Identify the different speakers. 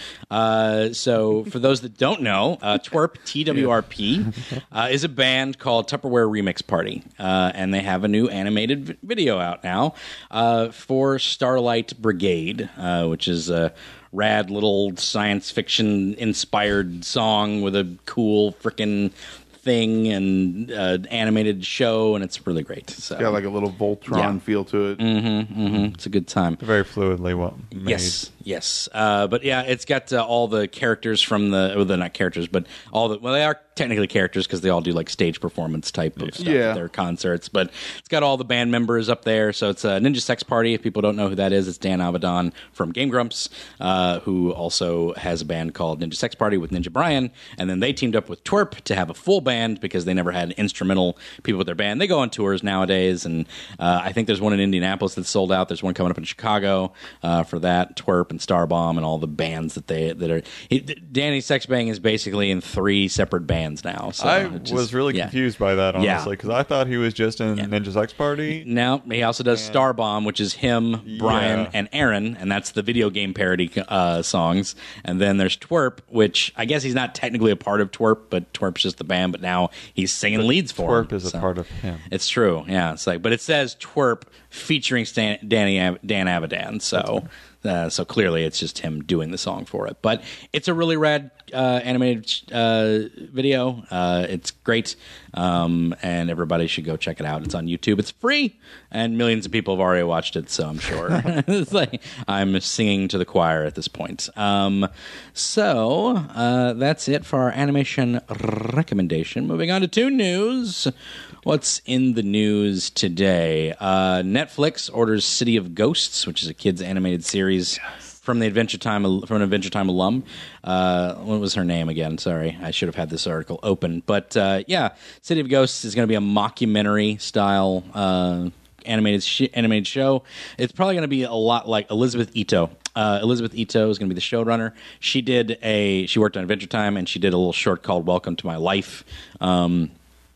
Speaker 1: Uh, so, for those that don't know, uh, twerp T W R P uh, is a band called Tupperware Remix Party, uh, and they have a new animated v- video out now uh, for Starlight Brigade, uh, which is a rad little science fiction inspired song with a cool freaking thing and uh, animated show, and it's really great. So,
Speaker 2: Got like a little Voltron
Speaker 1: Yeah. Mm.
Speaker 2: feel to it.
Speaker 1: it's a good time.
Speaker 3: Very fluidly well made.
Speaker 1: Yes, yes. Uh, but yeah, it's got uh, all the characters from the, well, they're not characters, but all the, well, they are technically characters because they all do like stage performance type of stuff
Speaker 2: Yeah.
Speaker 1: at their concerts. But it's got all the band members up there. So it's a Ninja Sex Party. If people don't know who that is, it's Dan Avedon from Game Grumps, uh, who also has a band called Ninja Sex Party with Ninja Brian. And then they teamed up with Twerp to have a full band because they never had instrumental people with their band. They go on tours nowadays. And uh, I think there's one in Indianapolis that's sold out. There's one coming up in Chicago uh, for that Twerp and Starbomb and all the bands that they that are. It, Danny Sexbang is basically in three separate bands now. So
Speaker 3: I
Speaker 1: it's just-
Speaker 3: was really
Speaker 1: yeah.
Speaker 3: confused by that,
Speaker 1: Yeah.
Speaker 3: honestly, because I thought he was just in Ninja Sex Party.
Speaker 1: Now he also does Star Bomb, which is him, Brian, and Aaron, and that's the video game parody uh, songs. And then there's Twerp, which I guess he's not technically a part of Twerp, but Twerp's just the band. But now he's singing leads for him.
Speaker 3: Twerp is a
Speaker 1: so-
Speaker 3: part of him.
Speaker 1: It's true, yeah. It's like, but it says Twerp featuring Stan, Danny Av- Dan Avidan, so uh, so clearly it's just him doing the song for it. But it's a really rad uh, animated uh, video. Uh, it's great, um, and everybody should go check it out. It's on YouTube. It's free, and millions of people have already watched it, so I'm sure it's like I'm singing to the choir at this point. Um, so uh, that's it for our animation recommendation. Moving on to two news. What's in the news today? Uh, Netflix orders City of Ghosts, which is a kids animated series from the Adventure Time from an Adventure Time alum. Uh, what was her name again? Sorry, I should have had this article open. But uh, yeah, City of Ghosts is going to be a mockumentary style. Uh, animated sh- animated show. It's probably going to be a lot like Elizabeth Ito. Uh, Elizabeth Ito is going to be the showrunner. She did a she worked on Adventure Time and she did a little short called Welcome to My Life. Um,